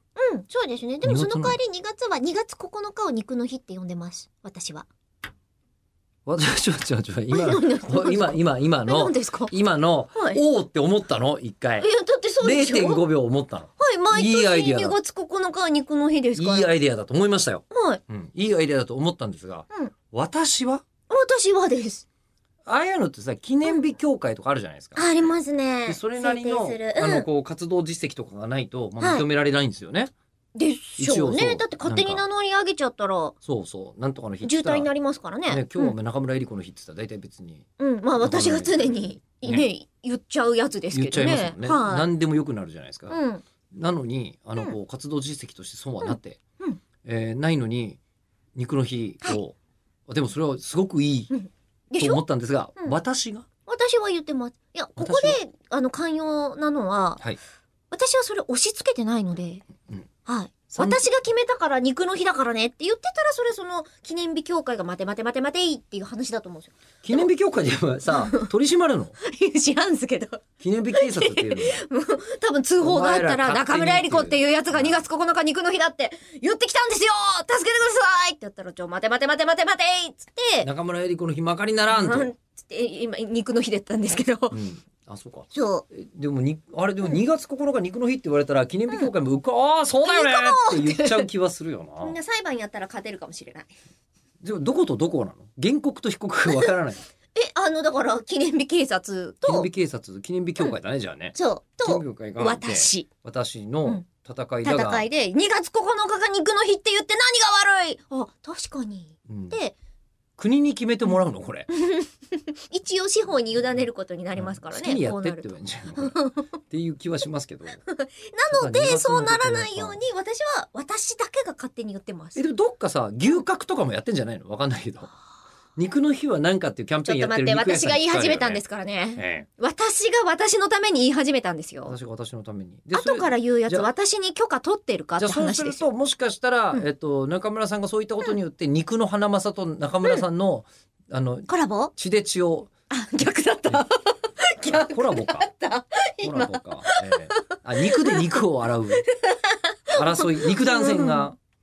うんそうですねでもその代わり2月は2月9日を肉の日って呼んでます私は私はちょちょちょ今 何ですかの今今今えの何ですかい今のはいおおって思ったの一や回だってそうでしょ0.5秒思ったのはい毎いいアイデ年アだ2月9日は肉の日ですからいいアイデアだと思いましたよ。はいうん、いいアイデアだと思ったんですが、うん私は私はですああいうのってさ記念日協会とかあるじゃないですか。ありますねでそれなり制の,、定するうんあのこう活動実績とかがないと、まあ、はい認められないんですよね。でしょう一応そねうだって勝手に名乗り上げちゃったらそうそうなんとかの日って言渋った滞らになりますからねね、今日は中村えり子の日って言ったら大体別にうん、うんまあ私が常にね言っちゃうやつです言っけちゃどいねますもんね。はい、何でもよくなるじゃないですか。うんなのにあのこう活動実績として損はなって、うんうんえーないのに肉の日はを、でもそれはすごくいいでしとょ思ったんですが、うん私が私は言ってます。いや、ここで、あの、寛容なのは、はい私はそれ押し付けてないので、うんはい。さん私が決めたから肉の日だからねって言ってたら、それその記念日協会が待て待て待て待ていっていう話だと思うんで記念日協会ではさ取り締まるのす よ。いや 知らんすけど。記念日警察っていうのは多分通報があったお前らら、勝手中に村えり子っていうやつが2月9日肉の日だって言ってきたんですよ助けてくださいってやったら、ちょ、待て待て待て待て待ていっつって、中村えり子の日まかりならんと、うんつって今、肉の日だったんですけどう。ん、あそうかそう。えでもにあれでも2月9日肉の日って言われたら記念日協会もうか、ああそうだよねって言っちゃう気はするよ みんなな裁判やったら勝てるかもしれない。でもどことどこなの原告と被告がわ からないえ、あの、だから、記念日警察記念と日、記念日警察記念日協会だね、じゃあねそう、記念日と、協会があって私、私の戦いだが、戦いで、2月9日が肉の日って言って何が悪いあ、確かに。うんで、国に決めてもらうのこれ一応司法に委ねることになりますからね。好きにやこっうてなってる言えとばいいんじゃないのこれ っていう気はし ますけどななので、そうならないように、私は、私だけが勝手に言ってます。えちでもどっかさ牛角とかもやってんじゃないのわかんない けど肉の日はなんかっていうキャンペょーンっやとって待っるて、肉屋私さんに聞かれが言い始るよめねたんですからね。ええ私が私のために言い始めたんですよ。私が私のためにでそ後れから言うやじつ、ゃあ私に許可取ってるかっじゃてあそうす話でるすよ。ともしかしたら、うんえっと、中村さんがそういったことによって肉の花正と中村さんの、あのコラボ血で血をあ、逆だ った。逆コラボかだった。コ 今ラボか、ええあ肉で肉を 洗う争い肉弾戦が